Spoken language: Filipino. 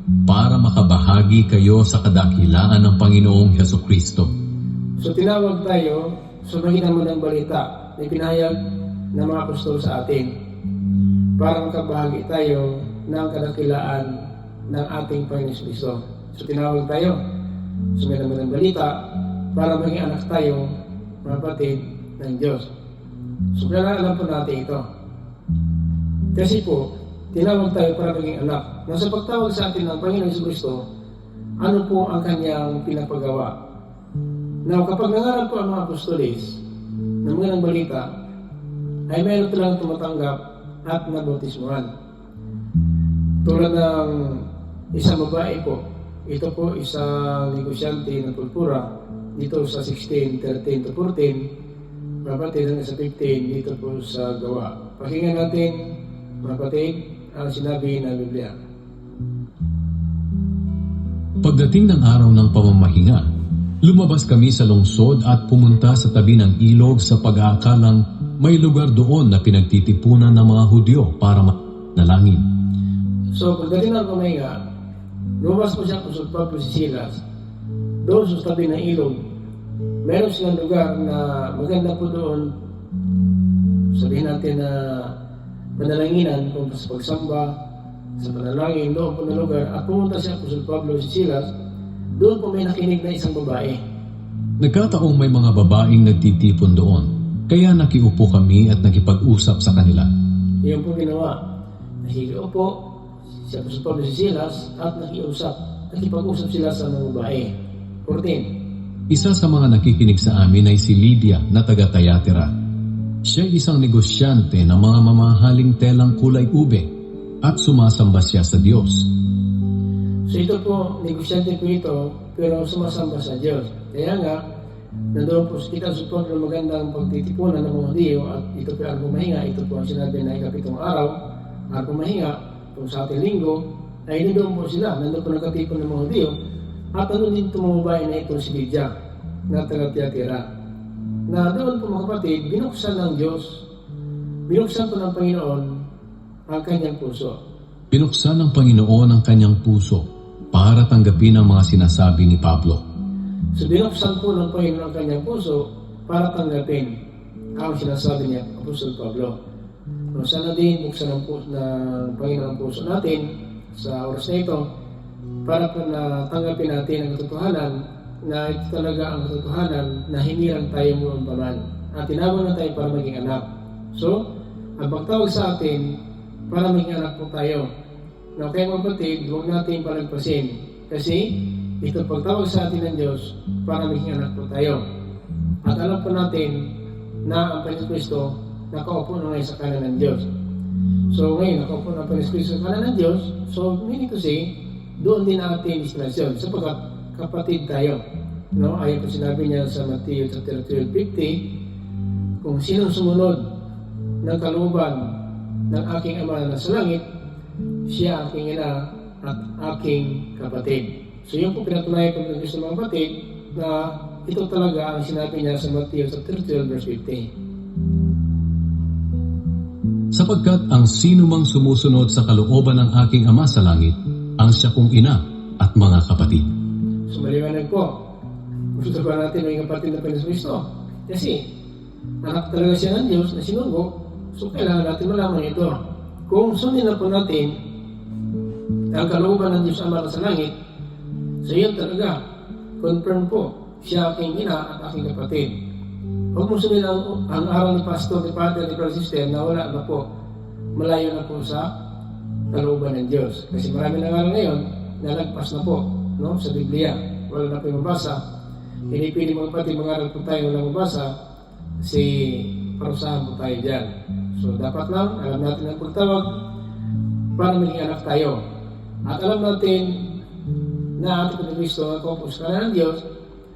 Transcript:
para makabahagi kayo sa kadakilaan ng Panginoong Heso Kristo. So tinawag tayo sa magitan mo ng balita na ipinahayag ng mga apostol sa atin para makabahagi tayo ng kadakilaan ng ating Panginoon Kristo. So tinawag tayo sa magitan mo ng balita para maging anak tayo, mga kapatid ng Diyos. So kailangan alam po natin ito. Kasi po, tinawag tayo para maging anak. Nasa pagtawag sa atin ng Panginoon Hesus Kristo, ano po ang kanyang pinapagawa? Now, kapag nangaral po ang mga apostolis ng mga ng balita, ay mayroon silang tumatanggap at nabautismuhan. Tulad ng isang babae po, ito po isang negosyante ng pulpura dito sa 16, 13 to 14, mga kapatid hanggang sa 15 dito po sa gawa. Pakinggan natin, mga kapatid, ang sinabi ng Biblia. Pagdating ng araw ng pamamahinga, lumabas kami sa lungsod at pumunta sa tabi ng ilog sa pag-aakalang may lugar doon na pinagtitipunan ng mga Hudyo para manalangin. So, pagdating ng pamahinga, lumabas po siya sa Pablo si Silas. Doon sa tabi ng ilog, meron silang lugar na maganda po doon. Sabihin natin na manalanginan kung sa pagsamba, sa panalangin, doon po na lugar. At pumunta siya kung sa Pablo si Silas. Doon po may nakinig na isang babae. Nagkataong may mga babaeng nagtitipon doon, kaya nakiupo kami at nakipag-usap sa kanila. Iyon po ginawa. Nakikiupo, siya po sa Pablo si Silas at nakiusap. Nakipag-usap sila sa mga babae. 14. Isa sa mga nakikinig sa amin ay si Lydia na taga Tayatira. Siya isang negosyante ng mga mamahaling telang kulay ube at sumasamba siya sa Diyos. So ito po, negosyante po ito, pero sumasamba sa Diyos. Kaya nga, nandoon po kita sa po ng magandang pagtitipunan ng mga Diyo at ito po ang pumahinga, ito po ang sinabi na ikapitong araw, ang pumahinga, kung sa ating linggo, ay nandoon po sila, nandoon po nagkatipon ng mga Diyo, at nandoon din tumumabay na ito si Lydia, na taga-tiyatira. Na doon po mga kapatid, binuksan ng Diyos, binuksan po ng Panginoon ang kanyang puso. Binuksan ng Panginoon ang kanyang puso para tanggapin ang mga sinasabi ni Pablo. So binuksan po ng Panginoon ang kanyang puso para tanggapin ang sinasabi niya, Apostol Pablo. No, sana din buksan ng, puso, ng Panginoon ang puso natin sa oras na ito para po na tanggapin natin ang katotohanan na ito talaga ang katotohanan na hinirang tayo man at tinawag na tayo para maging anak. So, ang pagtawag sa atin para maging anak po tayo. Na kaya mga kapatid, huwag natin palagpasin kasi ito pagtawag sa atin ng Diyos para maging anak po tayo. At alam po natin na ang Panginoon Kristo nakaupo na ngayon sa kanan ng Diyos. So ngayon, nakaupo na ang Panginoon Kristo sa kanan ng Diyos. So meaning to say, doon din ang ating destinasyon. Sapagkat kapatid tayo. No? Ayon po sinabi niya sa Matthew chapter 12, 50, kung sinong sumunod ng kalooban ng aking ama na sa langit, siya aking ina at aking kapatid. So yun po pinatunayan ko ng Kristo mga kapatid na ito talaga ang sinabi niya sa Matthew chapter 12 verse 50. Sapagkat ang sino mang sumusunod sa kalooban ng aking Ama sa langit, ang siya kong ina at mga kapatid. So maliwanag po. Gusto ba natin maging kapatid ng Panginoon Kristo? Kasi anak talaga siya ng Diyos na sinugo. So kailangan natin malaman ito. Kung sundin na po natin ang kalooban ng Diyos Ama sa langit, so yun talaga, confirm po, siya aking ina at aking kapatid. Huwag mo sundin ang, ang araw ni Pastor, ni Father, ni Brother Sister na wala na po, malayo na po sa kalooban ng Diyos. Kasi marami na nga ngayon, nalagpas na po no, sa Biblia. Wala na yung mabasa. Pinipili mga pati mga aral po tayo na mabasa, si parusahan po tayo dyan. So dapat lang, alam natin ang pagtawag para maging anak tayo. At alam natin na ating Panginoon Kristo ang kapos ka ng Diyos